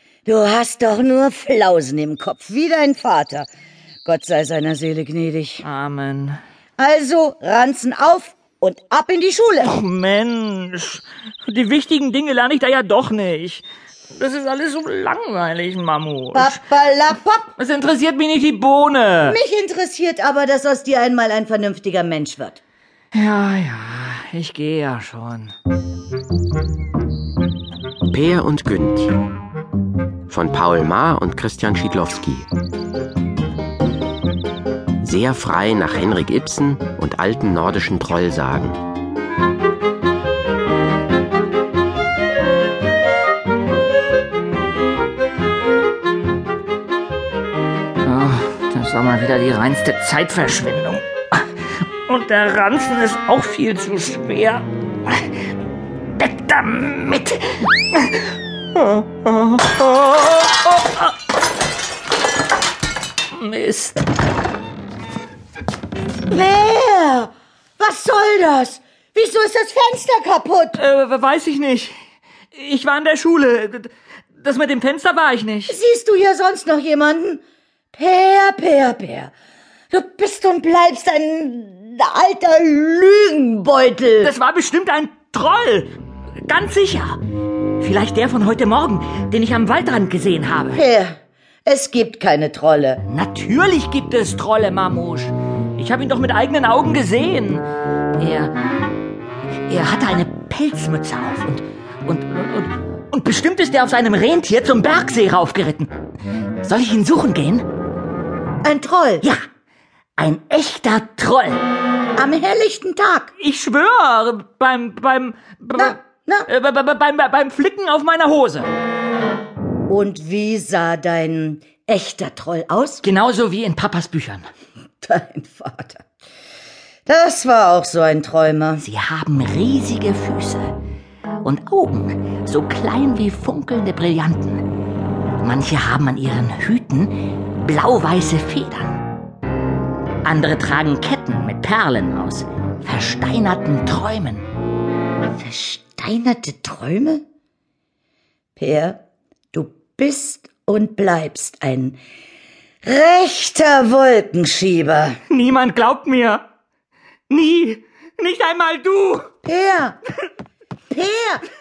Du hast doch nur Flausen im Kopf, wie dein Vater. Gott sei seiner Seele gnädig. Amen. Also, Ranzen auf und ab in die Schule. Oh Mensch, die wichtigen Dinge lerne ich da ja doch nicht. Das ist alles so langweilig, Mamu. Papalapap. Es interessiert mich nicht die Bohne. Mich interessiert aber, dass aus dir einmal ein vernünftiger Mensch wird. Ja, ja, ich gehe ja schon. Peer und Günd von Paul Maar und Christian Schiedlowski. Sehr frei nach Henrik Ibsen und alten nordischen Trollsagen. Ah, das war mal wieder die reinste Zeitverschwendung. Und der Ranzen ist auch viel zu schwer. Weg damit! Mist. Wer? Was soll das? Wieso ist das Fenster kaputt? Äh, weiß ich nicht. Ich war in der Schule. Das mit dem Fenster war ich nicht. Siehst du hier sonst noch jemanden? Per, per, per. Du bist und bleibst ein alter Lügenbeutel. Das war bestimmt ein Troll. Ganz sicher. Vielleicht der von heute Morgen, den ich am Waldrand gesehen habe. Per, es gibt keine Trolle. Natürlich gibt es Trolle, Mamusch. Ich habe ihn doch mit eigenen Augen gesehen. Er. Er hatte eine Pelzmütze auf und. Und. Und, und bestimmt ist er auf seinem Rentier zum Bergsee raufgeritten. Soll ich ihn suchen gehen? Ein Troll. Ja. Ein echter Troll. Am helllichten Tag. Ich schwöre, beim, beim, Na, na. äh, be- be- beim, beim Flicken auf meiner Hose. Und wie sah dein echter Troll aus? Genauso wie in Papas Büchern. Dein Vater. Das war auch so ein Träumer. Sie haben riesige Füße und Augen, so klein wie funkelnde Brillanten. Manche haben an ihren Hüten blau-weiße Federn. Andere tragen Ketten mit Perlen aus versteinerten Träumen. Versteinerte Träume? Per, du bist und bleibst ein rechter Wolkenschieber. Niemand glaubt mir. Nie. Nicht einmal du. Per, Per,